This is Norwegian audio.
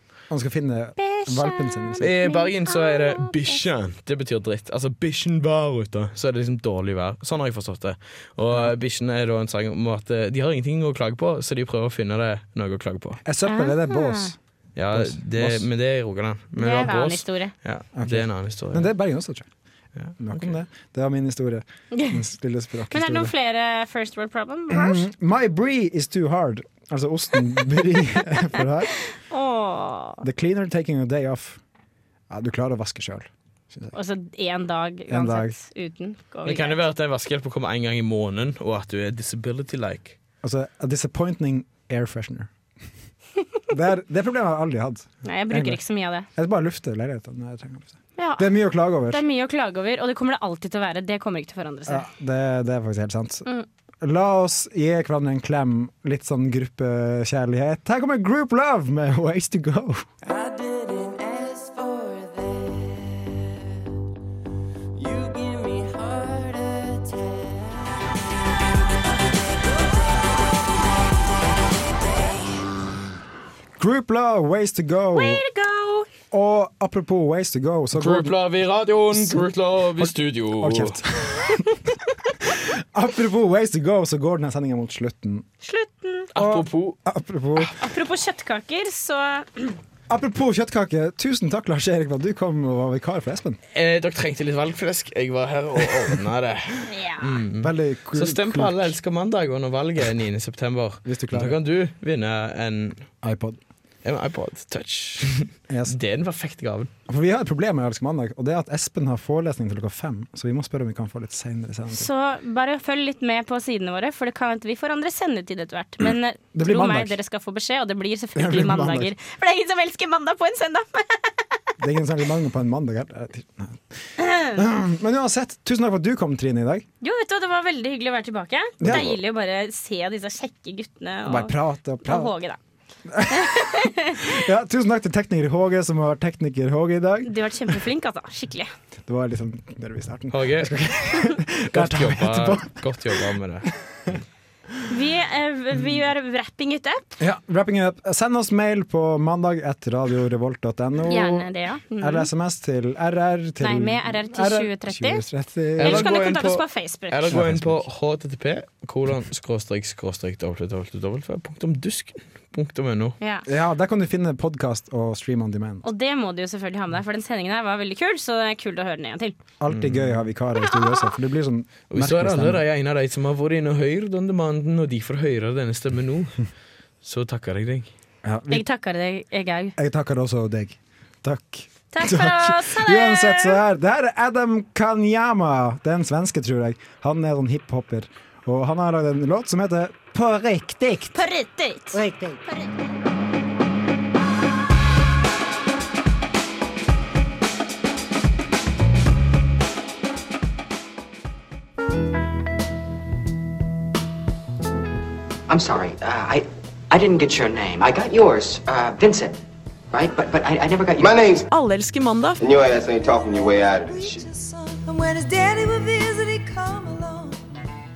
Man skal finne valpen sin. Liksom. I Bergen så er det bikkjen. Det betyr dritt. Altså bikkjen var ute. Så er det liksom dårlig vær. Sånn har jeg forstått det. Og eh, bikkjen er da en sang om at eh, de har ingenting å klage på, så de prøver å finne det noe å klage på. Er søppel er det bås? Ja, Bås. det, Bås. men det er i Rogaland. Det Men er en det var annen bås. historie. Ja, det er en annen historie. Men det er Bergen også, tror jeg. Nok om det. Det var min historie. Min lille Men er det noen språkhistorie. flere first world problem? Mhm. My brie is too hard. Altså osten brie er for hard. Åh. The cleaner taking a day off. Ja, du klarer å vaske sjøl. Og så én dag En dag. uansett uten. Går Men det kan jo greit. være at den vaskehjelpen kommer en gang i måneden, og at du er disability-like. Altså a disappointing air freshener. Det, er, det problemet har jeg aldri hatt. Nei, jeg bruker ikke så mye av det. Jeg bare lufter leiligheten når jeg trenger å lufte. Ja. Det er mye å klage Det over. er mye å klage over, og det kommer det alltid til å være. Det kommer ikke til å forandre Ja, seg. det, det er faktisk helt sant. La oss gi hverandre en klem. Litt sånn gruppekjærlighet. Her kommer Group Love med Ways To Go. Group Love, Ways To Go. Way to go! Og apropos Ways To Go, så går Group love i radioen, group love i studio. Hold kjeft. Apropos Ways to go, så går denne sendinga mot slutten. Slutten. Apropos Apropos, Apropos kjøttkaker, så apropos kjøttkake, tusen takk, Lars Erik, for at du kom og var vikar for Espen. eh, Dere trengte litt valgflesk. Jeg var her og ordna det. ja. Veldig kul- Så stem på Alle elsker mandag under valget 9.9. Hvis du klarer. Da kan du vinne en, iPod. en iPod Touch. Yes. Det er den perfekte gaven. For vi har et problem med Elsk mandag, og det er at Espen har forelesning til klokka fem. Så vi må spørre om vi kan få litt senere sendetid. Så bare følg litt med på sidene våre, for det kan at vi får andre sendetid etter hvert. Men eh, Mm. Det blir tro mandag. meg, dere skal få beskjed, og det blir Det blir selvfølgelig mandag. mandager. For det er ingen som elsker mandag på en søndag. Det er ingen særlig mangel på en mandag her. Nei. Men uansett, tusen takk for at du kom, Trine, i dag. Jo, vet du hva, det var veldig hyggelig å være tilbake. Ja. Deilig å bare se disse kjekke guttene Og bare og, prate og og prate. Håge, da. Ja, tusen takk til tekniker Håge, som var tekniker Håge i dag. Du har vært kjempeflink, altså. Skikkelig. Det var liksom nervøs i starten. Håge, Der godt tar vi jobba, etterpå. godt jobba med det. Vi, eh, vi gjør wrapping it up. Ja, wrapping it up. Send oss mail på mandag etter radiorevolt.no. Gjerne det, ja. Mm. Eller SMS til RR til Nei, med RR til 2030. 2030. Eller Ellers kan du gå inn kontakte på- oss på Facebook. Eller gå inn på http kolon skråstrek skråstrek www.dusken.no. Ja. Ja, der kan du finne podkast og stream on demand. Og det må du jo selvfølgelig ha med deg, for den sendingen her var veldig kul, så det er kult å høre den igjen til. Alltid gøy å ha vikarer i studio også, for det blir sånn Mm. Og Hvis du er merkelig andre stemning. er en av de som har vært inne og hørt den demanden, og de får høre denne stemmen nå, så takker jeg deg. Ja, vi, Jeg takker deg, Gaug. jeg takker også deg. Takk. Takk for oss! Ha det! Uansett, så her. Det her er Adam Kanyama. Det er en svenske, tror jeg. Han er sånn hiphoper. Og han har lagd en låt som heter På riktig. På riktigt. I'm sorry. Uh, I I didn't get your name. I got yours, uh, Vincent, right? But but I, I never got your My name's Alle elsker mandag. and your ass ain't talking your way out of this shit. And when his daddy reveals